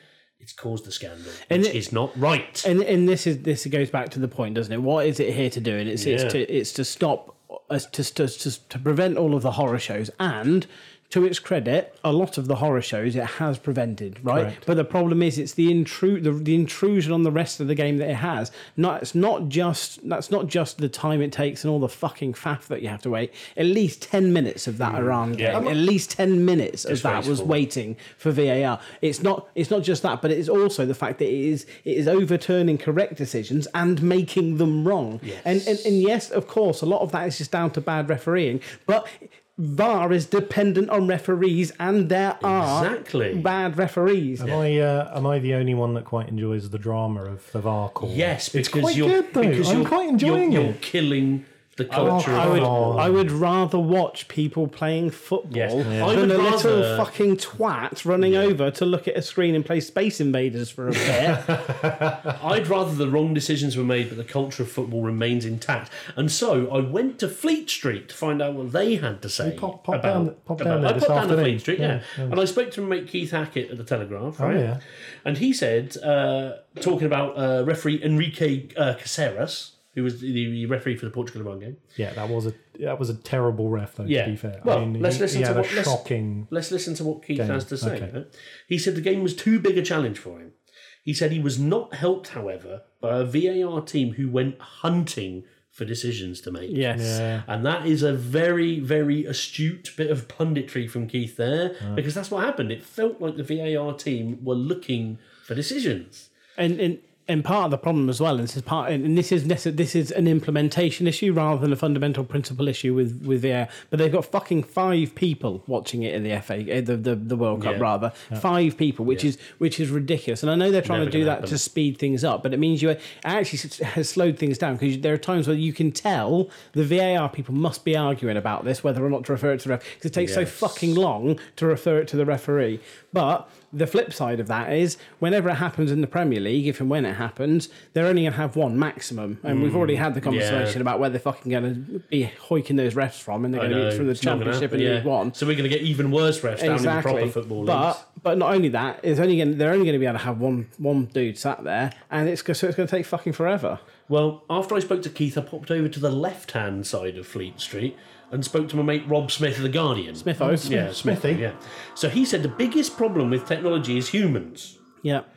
it's caused a scandal, which And it- is not right. And and this is this goes back to the point, doesn't it? What is it here to do? And it's Yeah. it's to it's to stop us to, to, to to prevent all of the horror shows and. To its credit, a lot of the horror shows it has prevented, right? Correct. But the problem is, it's the intru- the, the intrusion on the rest of the game that it has. Not it's not just that's not just the time it takes and all the fucking faff that you have to wait. At least ten minutes of that Iran Mm. Yeah. game, at least ten minutes of that was Disgraceful. waiting waiting for VAR. It's not it's not just that, but it is also the fact that it is it is overturning correct decisions and making them wrong. And, and and yes, of course, a lot of that is just down to bad refereeing, but VAR is dependent on referees, and there are Exactly. bad referees. Am I uh, am I the only one that quite enjoys the drama of the VAR call? Yes, it's because quite you're good though. because I'm you're, quite enjoying you're, it. Oh, You're killing the culture. I of would, football. I would rather watch people playing football Oh. Yes. Yeah. I than would a rather- little fucking twat running over to look at a screen and play Space Invaders for a bit. I'd rather the wrong decisions were made, but the culture of football remains intact. And so I went to Fleet Street to find out what they had to say. You pop- pop about, down- pop about- down there I this popped down to afternoon. Fleet Street, yeah. Yeah, Oh, And I spoke to my mate Keith Hackett at the Telegraph, right? yeah. And he said, uh, talking about uh, referee Enrique uh, Caceres, who was the, the referee for the Portugal Iran game. Yeah, that was a that was a terrible ref though. Yeah. To be fair, Well, I mean, let's he, listen he to had what- a let's- shocking. Let's listen to what Keith Game. has to say. Okay. right? He said the game was too big a challenge for him. He said he was not helped, however, by a VAR team who went hunting for decisions to make. yes. And that is a very, very astute bit of punditry from Keith there, because that's what happened. It felt like the VAR team were looking for decisions. and and and part of the problem as well, and this is part, and this is necess- this is an implementation issue rather than a fundamental principle issue with with the air. But they've got fucking five people watching it in the FA, eh, the the, the World Cup Yeah. rather, five people, which is which is ridiculous. And I know they're trying Never to do gonna that happen. to speed things up, but it means you it actually s- has slowed things down because there are times where you can tell the VAR people must be arguing about this whether or not to refer it to the ref because it takes so Yes. fucking long to refer it to the referee. But the flip side of that is whenever it happens in the Premier League, if and when it happens, they're only going to have one maximum. And we've already had the Mm, conversation about where they're fucking going to be hoiking those refs from, and they're I going to know, be from the it's not gonna Championship happen, and yeah. League One. So we're going to get even worse refs down in the proper football But leagues. but not only that, it's only going they're only going to be able to have one one dude sat there, and it's go- so it's going to take fucking forever. Well, after I spoke to Keith, I popped over to the left hand side of Fleet Street and spoke to my mate Rob Smith of The Guardian. Mythos. Yeah, Smithy. Yeah. So he said the biggest problem with technology is humans. yeah.